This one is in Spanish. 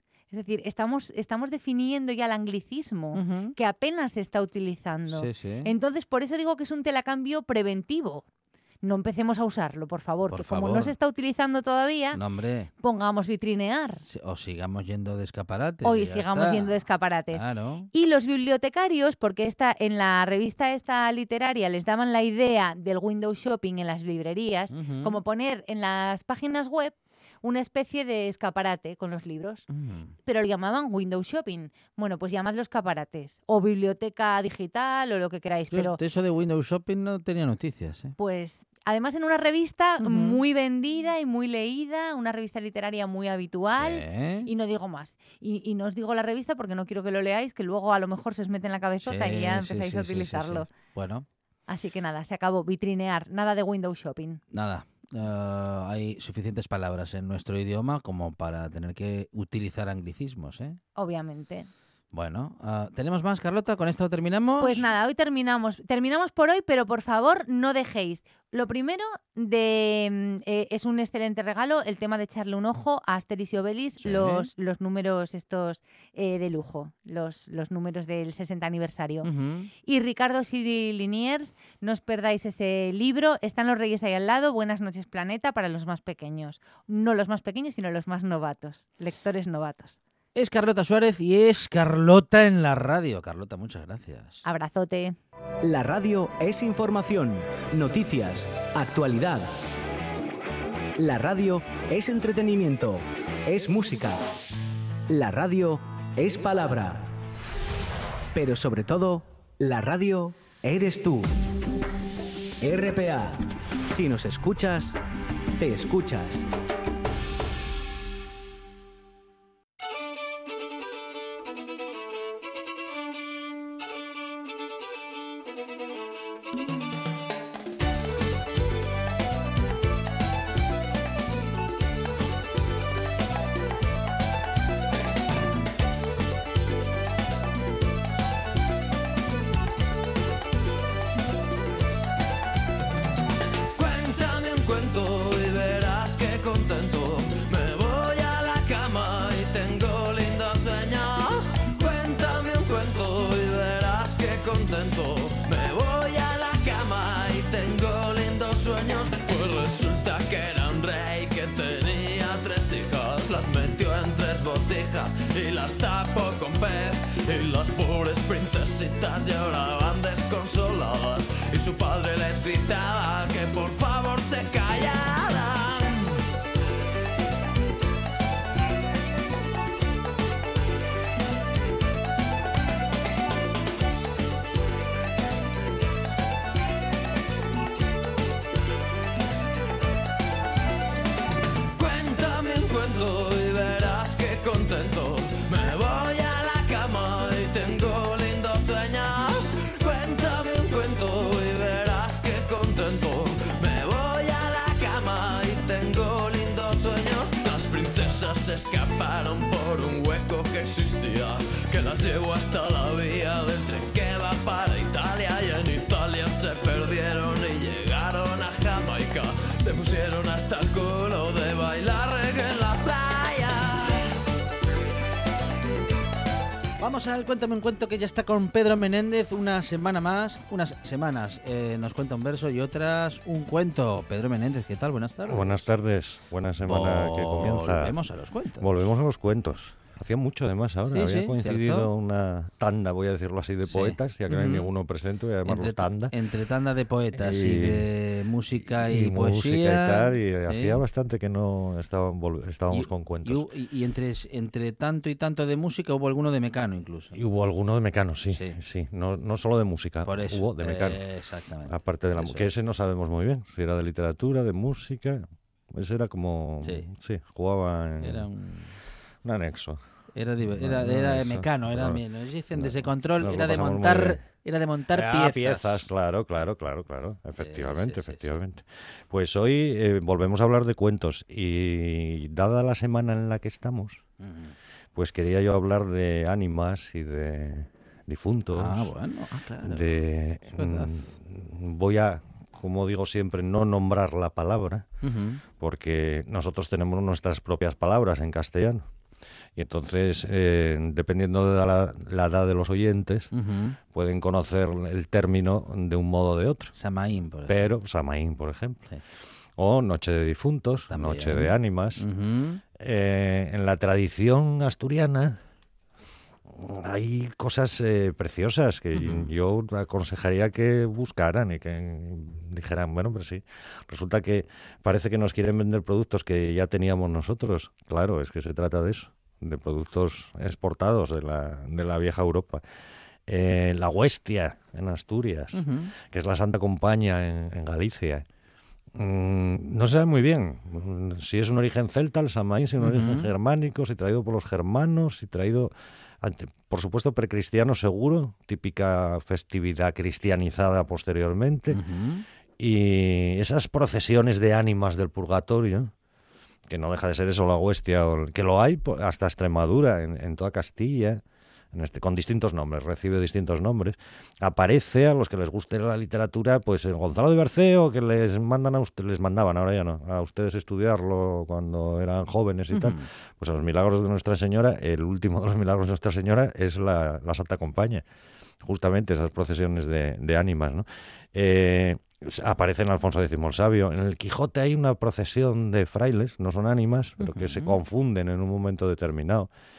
Es decir, estamos, estamos definiendo ya el anglicismo que apenas se está utilizando. Sí, sí. Entonces, por eso digo que es un telacambio preventivo. No empecemos a usarlo, por favor, Por que como no favor. se está utilizando todavía, No, hombre. pongamos vitrinear Si- O sigamos yendo de escaparates. Hoy y ya sigamos está. Ah. yendo de escaparates. Claro. Y los bibliotecarios, porque esta, en la revista esta literaria les daban la idea del window shopping en las librerías, Ujú. Pues, como poner en las páginas web una especie de escaparate con los libros, Mm. pero lo llamaban window shopping. Bueno, pues llamadlo escaparates o biblioteca digital o lo que queráis, Yo pero de eso de window shopping no tenía noticias, ¿eh? pues además en una revista Ujú. muy vendida y muy leída, una revista literaria muy habitual. Sí. Y no digo más. Y, y no os digo la revista porque no quiero que lo leáis, que luego a lo mejor se os mete en la cabezota y Sí, ya sí, empezáis sí, a sí, sí, sí. utilizarlo. Bueno, Así que nada, se acabó. Vitrinear, nada de window shopping. nada. eh, hay suficientes palabras en nuestro idioma como para tener que utilizar anglicismos, ¿eh? Obviamente. Bueno, ah, ¿tenemos más, Carlota? ¿Con esto terminamos? Pues nada, hoy terminamos. Terminamos por hoy, pero por favor no dejéis. Lo primero de, mm, eh, es un excelente regalo el tema de echarle un ojo a Asteris y Obelis, Sí. los, los números estos eh, de lujo, los, los números del 60 aniversario. Ujú. Y Ricardo Siri Liniers, no os perdáis ese libro. Están los Reyes ahí al lado. Buenas noches, Planeta, para los más pequeños. No los más pequeños, sino los más novatos, lectores novatos. Es Carlota Suárez y es Carlota en la radio. Carlota, muchas gracias. Abrazote. La radio es información, noticias, actualidad. La radio es entretenimiento, es música. La radio es palabra. Pero sobre todo, la radio eres tú. RPA. Si nos escuchas, te escuchas. Cuéntame un cuento y verás que contento. Me voy a la cama y tengo lindas sueños. Cuéntame un cuento y verás que contento. Me voy a la cama y tengo lindos sueños. Pues resulta que era un rey que tenía tres hijas. Las metió en tres botijas y las tapó con pez. Y las pobres princesitas lloraban desconsoladas. Y su padre les gritaba que por favor se callaran. se escaparon por un hueco que existía, que las llevó hasta la vía del tren que va para Italia y en Italia se perdieron y llegaron a Jamaica, se pusieron hasta el culo de bailar reggae en la playa. Vamos al Cuéntame un cuento que ya está con Pedro Menéndez una semana más, unas semanas. eh, nos cuenta un verso y otras un cuento. Pedro Menéndez, ¿qué tal? Buenas tardes. Buenas tardes, buena semana que comienza. Volvemos a los cuentos. Volvemos a los cuentos. Hacía mucho además ahora, Sí, había sí, coincidido ¿cierto? una tanda, voy a decirlo así, de Sí. poetas, ya que no hay Ujú. ninguno presente, voy a llamarlos entre, tanda. entre tanda de poetas y, Y- de música y, música y poesía. tal, y sí. hacía bastante que no estaban vol- estábamos Y- con Y, cuentos. hu- y- y entre, entre tanto y tanto de música hubo alguno de Mecano incluso. Y hubo alguno de Mecano, sí, sí, no, no solo de música, Por eso, hubo de Mecano. eh, exactamente, Aparte de la mu- eso que es. ese no sabemos muy bien, si era de literatura, de música, ese era como, Sí. sí, jugaba en Era un- un anexo. Era, diver- No, era, no, era de eso, Mecano, era no, de- nos dicen de no, ese control, nos lo era de pasamos muy montar, bien. era de montar Ah, piezas. claro, claro, claro, claro. Efectivamente, efectivamente. Pues hoy eh, volvemos a hablar de cuentos y dada la semana en la que estamos, pues quería yo hablar de ánimas y de difuntos. Ah, bueno, ah, claro. De, Es verdad. mm, voy a, como digo siempre, no nombrar la palabra, Ujú. porque nosotros tenemos nuestras propias palabras en castellano. Y entonces, eh, dependiendo de la, la edad de los oyentes, Ujú. pueden conocer el término de un modo o de otro. Samaín, por ejemplo. Pero, Samaín, por ejemplo. Sí. O Noche de Difuntos, Noche de Ánimas. Eh, en la tradición asturiana hay cosas eh, preciosas que yo aconsejaría que buscaran y que dijeran, bueno, pero sí, resulta que parece que nos quieren vender productos que ya teníamos nosotros. Claro, es que se trata de eso, de productos exportados de la, de la vieja Europa. Eh, la huestia en Asturias, Ujú. que es la Santa Compañía en, en Galicia. Mm, no se sabe muy bien mm, si es un origen celta, el Samaín, si es un Ujú. origen germánico, si traído por los germanos, si traído, ante- por supuesto, precristiano seguro, típica festividad cristianizada posteriormente. Y esas procesiones de ánimas del purgatorio, que no deja de ser eso la huestia, o el- que lo hay po- hasta Extremadura, en, en toda Castilla, en este, con distintos nombres, recibe distintos nombres. Aparece a los que les guste la literatura, pues el Gonzalo de Berceo, que les mandan a usted- les mandaban, ahora ya no, a ustedes estudiarlo cuando eran jóvenes y tal. Ujú. Pues a los milagros de Nuestra Señora, el último de los milagros de Nuestra Señora es la, la Santa Compañía. Justamente esas procesiones de, de ánimas, ¿no? Eh, s- aparece en Alfonso X el Sabio. En el Quijote hay una procesión de frailes, no son ánimas, pero que se confunden en un momento determinado.